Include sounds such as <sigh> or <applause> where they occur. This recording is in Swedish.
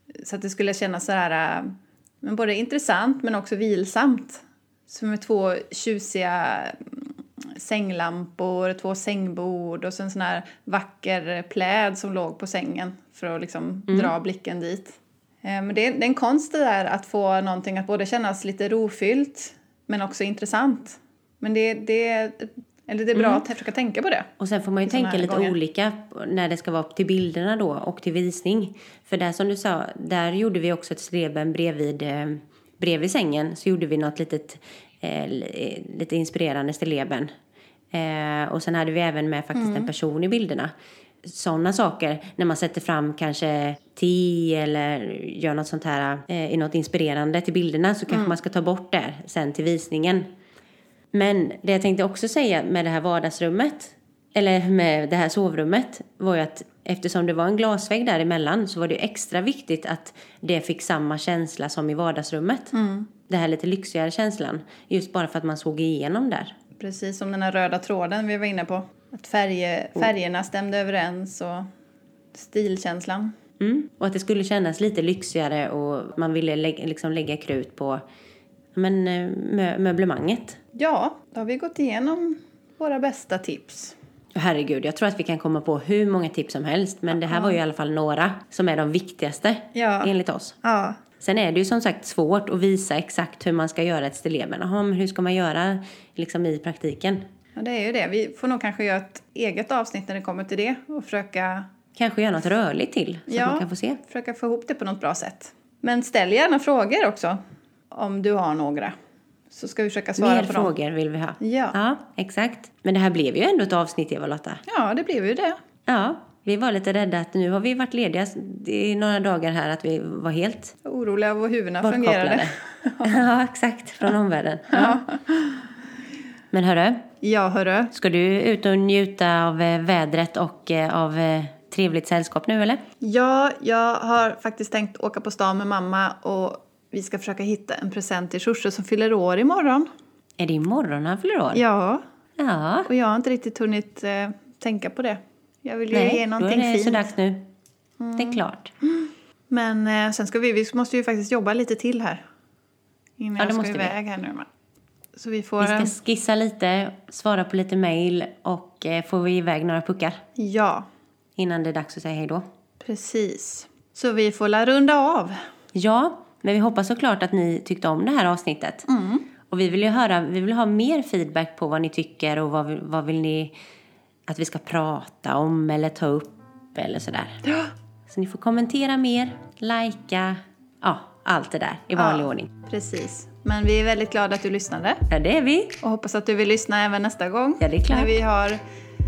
Så att det skulle kännas så här, eh, men både intressant men också vilsamt. Som med två tjusiga mm, sänglampor, två sängbord och så en sån här vacker pläd som låg på sängen för att liksom dra blicken dit. Eh, Men det är, det är en konst det där att få någonting att både kännas lite rofyllt men också intressant. Men det, det, eller det är bra att försöka tänka på det. Och sen får man ju I såna tänka här lite gånger. olika när det ska vara upp till bilderna då och till visning. För där som du sa, där gjorde vi också ett streben bredvid, eh, bredvid sängen. Så gjorde vi något litet, eh, li- lite inspirerande streben. Eh, och sen hade vi även med faktiskt en person i bilderna. Sådana saker, när man sätter fram kanske te eller gör något sånt här eh, i något inspirerande till bilderna så kanske man ska ta bort det sen till visningen. Men det jag tänkte också säga med det här vardagsrummet, eller med det här sovrummet, var ju att eftersom det var en glasvägg däremellan så var det ju extra viktigt att det fick samma känsla som i vardagsrummet. Mm. Det här lite lyxigare känslan, just bara för att man såg igenom där. Precis som den här röda tråden vi var inne på. Att färge, Oh. färgerna stämde överens och stilkänslan. Mm. Och att det skulle kännas lite lyxigare och man ville lä- liksom lägga krut på men, eh, mö- möblemanget. Ja, då har vi gått igenom våra bästa tips. Herregud, jag tror att vi kan komma på hur många tips som helst men det här var ju i alla fall några som är de viktigaste Ja. enligt oss. Ja, Sen är det ju som sagt svårt att visa exakt hur man ska göra ett stilleben. Jaha, men hur ska man göra liksom i praktiken? ja det är ju det. Vi får nog kanske göra ett eget avsnitt när det kommer till det och försöka, Kanske göra något rörligt till så Ja. att man kan få se. försöka få ihop det på något bra sätt. Men ställ gärna frågor också, om du har några. Så ska vi försöka svara Mer på dem. frågor vill vi ha. Ja. exakt. Men det här blev ju ändå ett avsnitt, Eva-Lotta. Ja, det blev ju det. Ja, vi var lite rädda att nu har vi varit lediga i några dagar här att vi var helt Oroliga över hur huvudena fungerade. bortkopplade. <laughs> ja, exakt. Från omvärlden. Ja. Men hörru, Ja, hörru. ska du ut och njuta av eh, vädret och eh, av eh, trevligt sällskap nu eller? Ja, jag har faktiskt tänkt åka på stan med mamma och vi ska försöka hitta en present till Shoshu som fyller år Mm. imorgon. Är det imorgon han fyller år? Ja, Ja. och jag har inte riktigt hunnit eh, tänka på det. Jag vill ju ge Nej, då är någonting det fint. Mm. så dags nu. Det är klart. Men eh, sen ska vi, vi måste ju faktiskt jobba lite till här. Innan Ja, det jag ska måste vi. iväg här nu. med. Så vi får... Vi en- ska skissa lite, svara på lite mejl och eh, får vi iväg några puckar Ja, innan det är dags att säga hej då. precis. Så vi får la runda av. Ja, men vi hoppas såklart att ni tyckte om det här avsnittet. Mm. Och vi vill ju höra, vi vill ha mer feedback på vad ni tycker och vad, vi- vad vill ni att vi ska prata om eller ta upp eller sådär. Ja, Så ni får kommentera mer, likea, ja, allt det där i vanlig Ja. ordning. precis. Men vi är väldigt glada att du lyssnade. Ja, det är vi. Och hoppas att du vill lyssna även nästa gång. Ja, det är klart. När vi har